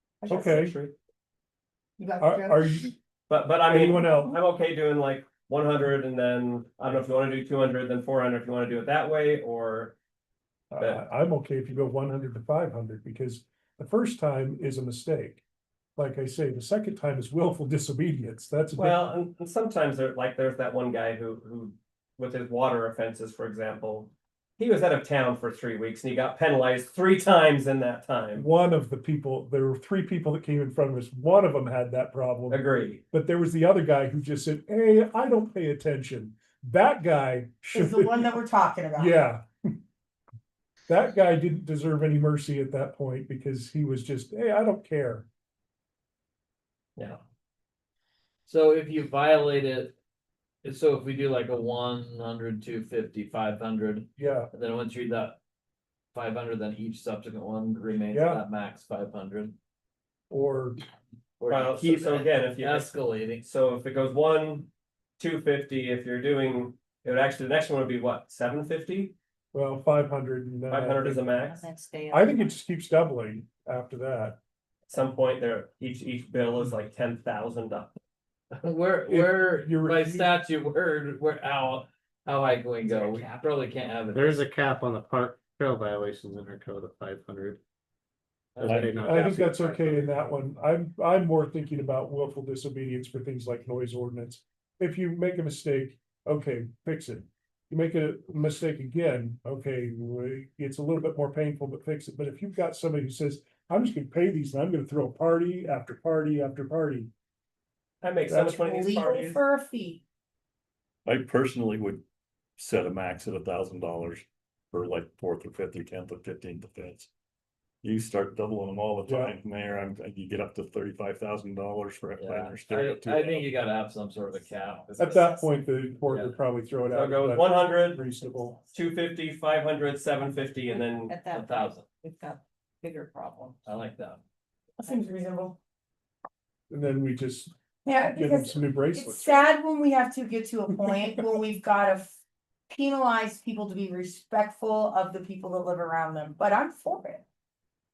I guess. Okay, You got are, the are joke? you, But, but I mean, anyone else? I'm okay doing like one hundred and then, I don't know if you wanna do two hundred, then four hundred, if you wanna do it that way, or. I, I- uh, I'm okay if you go one hundred to five hundred, because the first time is a mistake. Like I say, the second time is willful disobedience, that's. a different- Well, and, and sometimes there, like, there's that one guy who, who, with his water offenses, for example. He was out of town for three weeks and he got penalized three times in that time. One of the people, there were three people that came in front of us, one of them had that problem, Agree. but there was the other guy who just said, hey, I don't pay attention. That guy Is should, the one that we're talking about. yeah. That guy didn't deserve any mercy at that point, because he was just, hey, I don't care. So if you violate it, if- so if we do like a 100, 250, 500, Yeah, and then once you read that. Five hundred, then each subsequent one remains Yeah. at that max five hundred. or Or you Well, so- keep so again, if you- Escalating, So if it goes one, two fifty, if you're doing, it would actually, the next one would be what, seven fifty? Well, five hundred and. uh, Five hundred is a max. At I think it just keeps doubling after that. some point there, each, each bill is like ten thousand dollars. we're, If we're, you're- by you- statute, we're, we're out, how high can we go? We probably can't have it. There is a cap on the park trail violations in our code of five hundred. I think that's okay in that one. I'm, I'm more thinking about willful disobedience for things like noise ordinance. If you make a mistake, okay, fix it. You make a mistake again, okay, we- it's a little bit more painful, but fix it. But if you've got somebody who says, I'm just gonna pay these and I'm gonna throw a party after party after party. I make so much money at these Legal parties. for a fee. I personally would set a max at a thousand dollars for like fourth or fifth or tenth or fifteenth offense. You start doubling them all the Yeah. time, Mayor, I'm, you get up to thirty-five thousand dollars for. a Yeah, planner stare at two I, I think thousand. you gotta have some sort of a cap. At that point, the court would probably throw it So out. I'll go with one hundred, Reasonable. two fifty, five hundred, seven fifty, and then At A that point, thousand, we've got bigger problems. I like that. That seems reasonable. And then we just Yeah, give them because some new it's bracelets. sad when we have to get to a point when we've gotta f- penalize people to be respectful of the people that live around them, but I'm for it.